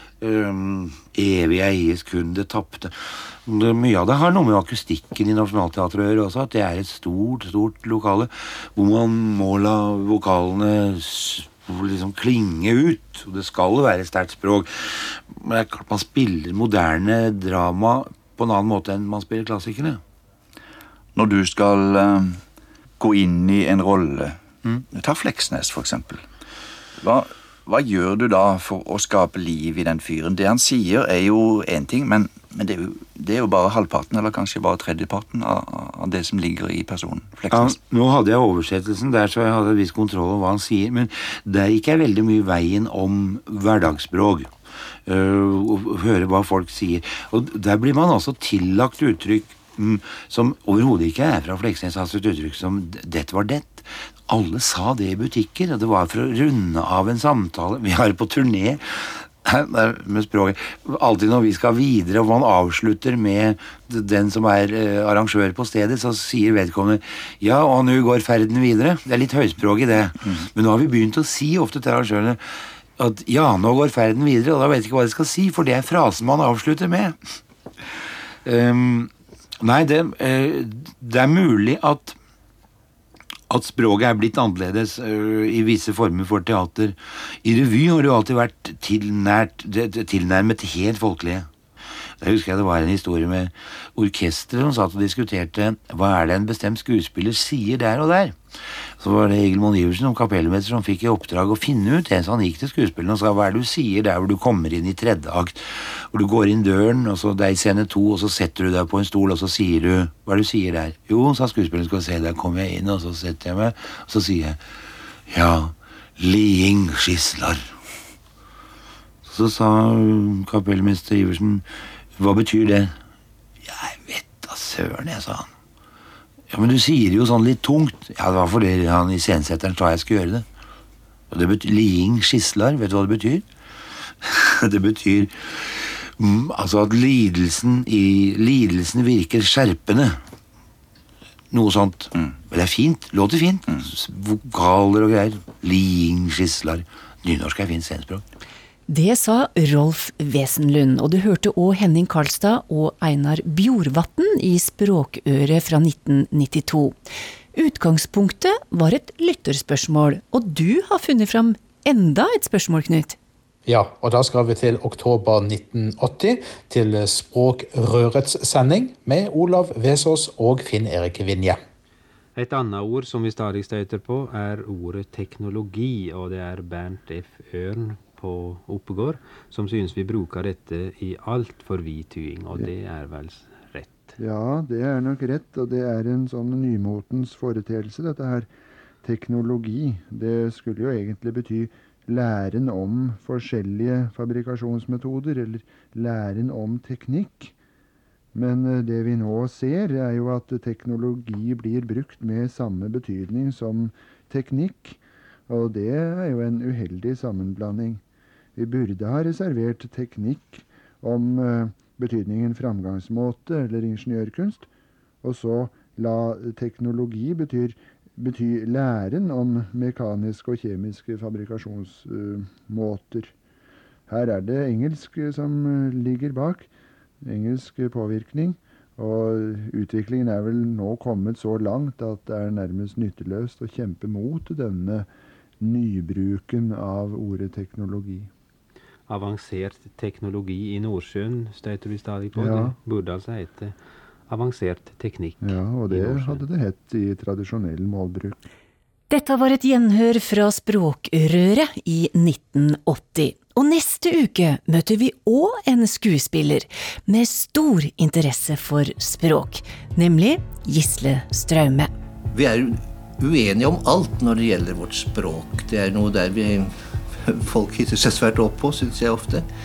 Um, evig eies kun det tapte. Mye av det har noe med akustikken i Nationaltheatret å gjøre også. At det er et stort, stort lokale hvor man må la vokalene liksom klinge ut. Og det skal være sterkt språk. Men det er klart man spiller moderne drama på en annen måte enn man spiller klassikerne. Når du skal uh, gå inn i en rolle mm. Ta Fleksnes, for eksempel. Hva, hva, gjør du da for å skape liv i den fyren? Det han sier, er jo én ting, men, men det, er jo, det, er jo, bare halvparten, eller kanskje bare tredjeparten av, av det som ligger i personen. Ja, nå hadde jeg oversettelsen der, så jeg hadde en viss kontroll over hva han sier. Men der gikk jeg veldig mye veien om hverdagsspråk. Uh, høre hva folk sier. Og der blir man altså tillagt uttrykk mm, som overhodet ikke er fra Fleksnes. Altså et uttrykk som 'det var det'. Alle sa det i butikker, og det var for å runde av en samtale. Vi er på turné med språket. Alltid når vi skal videre, og man avslutter med den som er eh, arrangør på stedet, så sier vedkommende ja, og nå går ferden videre. Det er litt høyspråk i det. Mm. Men nå har vi begynt å si ofte til arrangørene at ja, nå går ferden videre, og da vet jeg ikke hva de skal si, for det er frasen man avslutter med. Um, nei, det, uh, det er mulig at at språket er blitt annerledes uh, i visse former for teater. I revy har det jo alltid vært tilnært, tilnærmet helt folkelige. Jeg husker jeg det var en historie med orkesteret som satt og diskuterte hva er det en bestemt skuespiller sier der og der. Så var det Egil Monn Iversen som kapellmester som fikk i oppdrag å finne ut det. Så han gikk til skuespilleren og sa hva er det du sier der hvor du kommer inn i tredje akt. Hvor du går inn døren, og så det er i scene to, og så setter du deg på en stol, og så sier du Hva er det du sier der? Jo, sa skuespilleren, skal se, der kommer jeg inn, og så setter jeg meg, og så sier jeg Ja, Liing skisler. Så sa kapellmester Iversen hva betyr det? Jeg vet da søren, jeg, sa han. Ja, Men du sier jo sånn litt tungt. Ja, det var fordi han iscenesetteren sa jeg skulle gjøre det. Og det betyr Liing skislar, vet du hva det betyr? det betyr mm, altså at lidelsen, i, lidelsen virker skjerpende. Noe sånt. Mm. Men det er fint. Låter fint. Mm. Vokaler og greier. Liing skislar. Nynorsk er fint scenespråk. Det sa Rolf Wesenlund, og du hørte òg Henning Karlstad og Einar Bjorvatn i Språkøret fra 1992. Utgangspunktet var et lytterspørsmål, og du har funnet fram enda et spørsmål, Knut? Ja, og da skal vi til oktober 1980, til Språkrørets sending med Olav Vesaas og Finn Erik Vinje. Et annet ord som vi stadig støter på, er ordet teknologi, og det er Bernt F. Ørn på Oppegård som synes vi bruker dette i altfor vid tying, og det er vel rett? Ja, det er nok rett, og det er en sånn nymotens foreteelse, dette her. Teknologi. Det skulle jo egentlig bety læren om forskjellige fabrikasjonsmetoder, eller læren om teknikk. Men eh, det vi nå ser, er jo at teknologi blir brukt med samme betydning som teknikk. Og det er jo en uheldig sammenblanding. Vi burde ha reservert teknikk om uh, betydningen framgangsmåte eller ingeniørkunst, og så la teknologi betyr, bety læren om mekaniske og kjemiske fabrikasjonsmåter. Her er det engelsk som uh, ligger bak. Engelsk påvirkning. Og utviklingen er vel nå kommet så langt at det er nærmest nytteløst å kjempe mot denne nybruken av ordet teknologi avansert teknologi i Nordsjøen støter vi stadig på. Ja. Det burde altså hete avansert teknikk. Ja, og det hadde det hett i tradisjonell målbruk. Dette var et gjenhør fra Språkrøret i 1980. Og neste uke møter vi òg en skuespiller med stor interesse for språk, nemlig Gisle Straume. Vi er uenige om alt når det gjelder vårt språk. Det er noe der vi folk hisser seg svært opp på, syns jeg ofte.